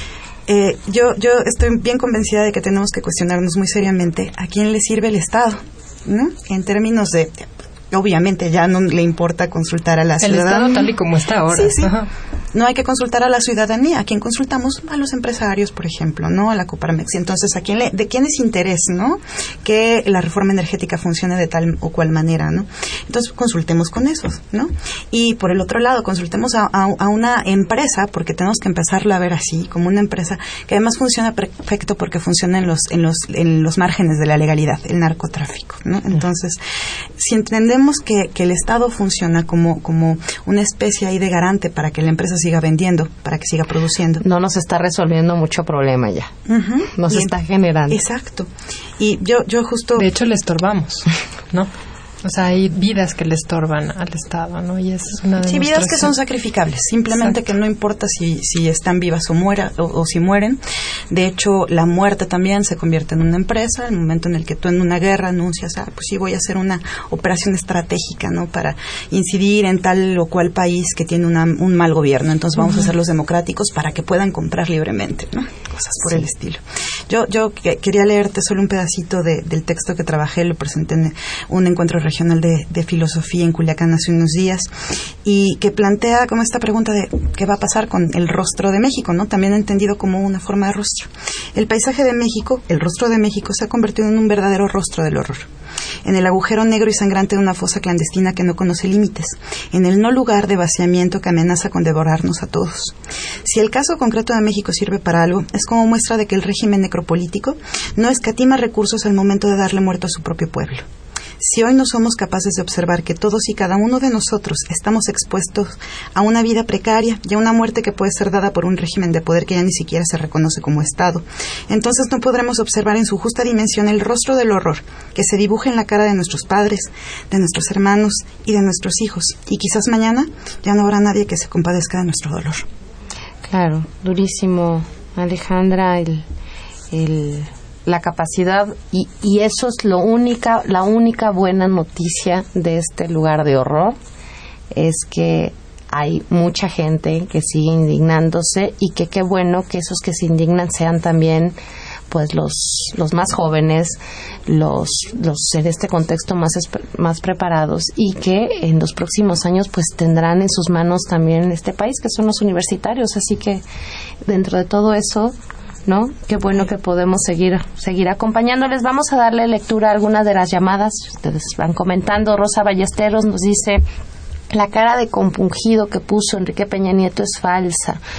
Eh, yo, yo estoy bien convencida de que tenemos que cuestionarnos muy seriamente a quién le sirve el Estado, ¿no? En términos de obviamente ya no le importa consultar a la ciudadanía. El Estado tal y como está ahora. Sí, sí. No hay que consultar a la ciudadanía. ¿A quién consultamos? A los empresarios, por ejemplo, ¿no? A la Coparmex. Entonces, ¿a quién le, ¿de quién es interés, no? Que la reforma energética funcione de tal o cual manera, ¿no? Entonces, consultemos con esos, ¿no? Y por el otro lado, consultemos a, a, una empresa, porque tenemos que empezarla a ver así, como una empresa que además funciona perfecto porque funciona en los, en los, en los márgenes de la legalidad, el narcotráfico, ¿no? Entonces, si entendemos que, que el Estado funciona como, como una especie ahí de garante para que la empresa siga vendiendo, para que siga produciendo. No nos está resolviendo mucho problema ya. Nos está generando. Exacto. Y yo, yo justo... De hecho, le estorbamos, ¿no? O sea, hay vidas que le estorban al Estado, ¿no? Y es una Sí, vidas que son sacrificables, simplemente que no importa si, si están vivas o, muera, o, si mueren. De hecho, la muerte también se convierte en una empresa, el momento en el que tú en una guerra anuncias, ah, pues sí, voy a hacer una operación estratégica, ¿no? Para incidir en tal o cual país que tiene un mal gobierno. Entonces vamos a ser los democráticos para que puedan comprar libremente, ¿no? Cosas por el estilo. Yo, yo quería leerte solo un pedacito del texto que trabajé, lo presenté en un encuentro regional de, filosofía en Culiacán hace unos días y que plantea como esta pregunta de qué va a pasar con el rostro de México, ¿no? También entendido como una forma de rostro. El paisaje de México, el rostro de México se ha convertido en un verdadero rostro del horror en el agujero negro y sangrante de una fosa clandestina que no conoce límites, en el no lugar de vaciamiento que amenaza con devorarnos a todos. Si el caso concreto de México sirve para algo, es como muestra de que el régimen necropolítico no escatima recursos al momento de darle muerto a su propio pueblo. Si hoy no somos capaces de observar que todos y cada uno de nosotros estamos expuestos a una vida precaria y a una muerte que puede ser dada por un régimen de poder que ya ni siquiera se reconoce como Estado, entonces no podremos observar en su justa dimensión el rostro del horror que se dibuja en la cara de nuestros padres, de nuestros hermanos y de nuestros hijos. Y quizás mañana ya no habrá nadie que se compadezca de nuestro dolor. Claro, durísimo, Alejandra, el, el la capacidad y, y eso es lo única, la única buena noticia de este lugar de horror es que hay mucha gente que sigue indignándose y que qué bueno que esos que se indignan sean también pues los, los más jóvenes, los, los en este contexto más, más preparados y que en los próximos años pues tendrán en sus manos también este país que son los universitarios. Así que dentro de todo eso ¿no? Qué bueno que podemos seguir, seguir acompañándoles. Vamos a darle lectura a algunas de las llamadas. Ustedes van comentando. Rosa Ballesteros nos dice, la cara de compungido que puso Enrique Peña Nieto es falsa,